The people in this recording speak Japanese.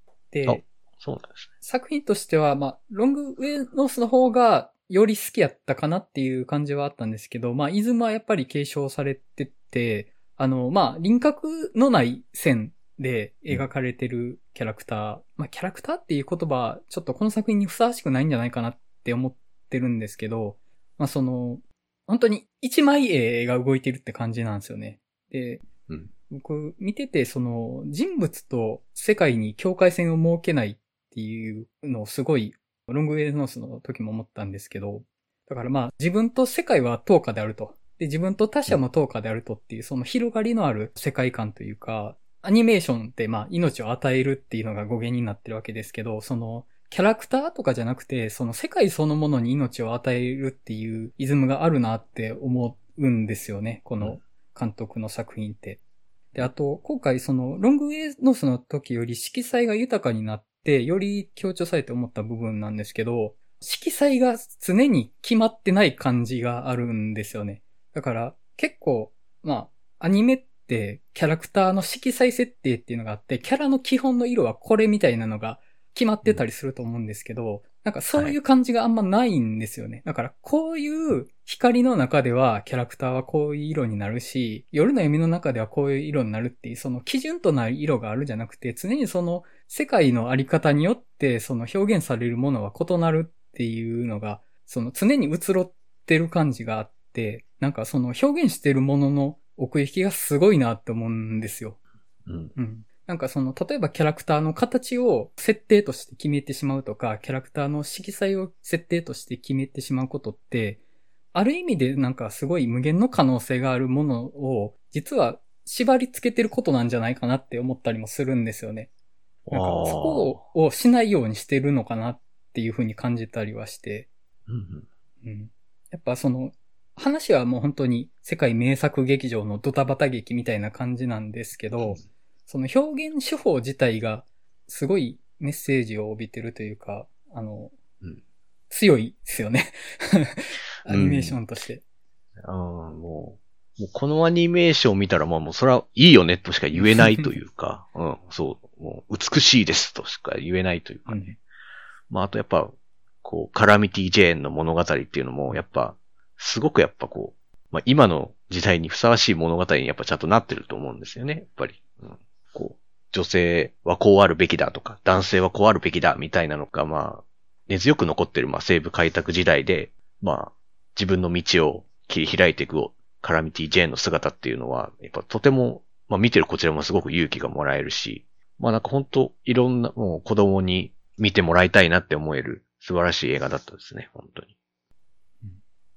で、あそうなんです作品としては、まあ、ロングウェイノースの方がより好きやったかなっていう感じはあったんですけど、まあ、イズムはやっぱり継承されてて、あの、まあ、輪郭のない線で描かれてるキャラクター、まあ、キャラクターっていう言葉、ちょっとこの作品にふさわしくないんじゃないかなって思ってるんですけど、まあ、その、本当に一枚絵が動いてるって感じなんですよね。で、うん僕見てて、その人物と世界に境界線を設けないっていうのをすごいロングウェイノースの時も思ったんですけど、だからまあ自分と世界は等価であると。で、自分と他者も等価であるとっていう、その広がりのある世界観というか、アニメーションってまあ命を与えるっていうのが語源になってるわけですけど、そのキャラクターとかじゃなくて、その世界そのものに命を与えるっていうイズムがあるなって思うんですよね。この監督の作品って。で、あと、今回その、ロングウェイノースの時より色彩が豊かになっってより強調されて思った部分なんですけど、色彩が常に決まってない感じがあるんですよね。だから結構、まあ、アニメってキャラクターの色彩設定っていうのがあって、キャラの基本の色はこれみたいなのが決まってたりすると思うんですけど、なんかそういう感じがあんまないんですよね。だからこういう光の中ではキャラクターはこういう色になるし、夜の闇の中ではこういう色になるっていう、その基準となる色があるじゃなくて、常にその世界のあり方によってその表現されるものは異なるっていうのが、その常に移ろってる感じがあって、なんかその表現してるものの奥行きがすごいなって思うんですよ。うん。うん。なんかその、例えばキャラクターの形を設定として決めてしまうとか、キャラクターの色彩を設定として決めてしまうことって、ある意味でなんかすごい無限の可能性があるものを、実は縛り付けてることなんじゃないかなって思ったりもするんですよね。なんかそこをしないようにしてるのかなっていうふうに感じたりはして。うん、うん、やっぱその、話はもう本当に世界名作劇場のドタバタ劇みたいな感じなんですけど、その表現手法自体がすごいメッセージを帯びてるというか、あの、うん、強いですよね。アニメーションとして。うん、もう、もうこのアニメーションを見たら、まあもうそれはいいよねとしか言えないというか、うん、そう、もう美しいですとしか言えないというかね。うん、まああとやっぱ、こう、カラミティ・ジェーンの物語っていうのも、やっぱ、すごくやっぱこう、まあ今の時代にふさわしい物語にやっぱちゃんとなってると思うんですよね、やっぱり。うん、こう、女性はこうあるべきだとか、男性はこうあるべきだみたいなのが、まあ、根強く残ってる、まあ、西部開拓時代で、まあ、自分の道を切り開いていくカラミティ・ジェーンの姿っていうのは、やっぱとても、まあ見てるこちらもすごく勇気がもらえるし、まあなんか本当いろんな、もう子供に見てもらいたいなって思える素晴らしい映画だったですね、本当に。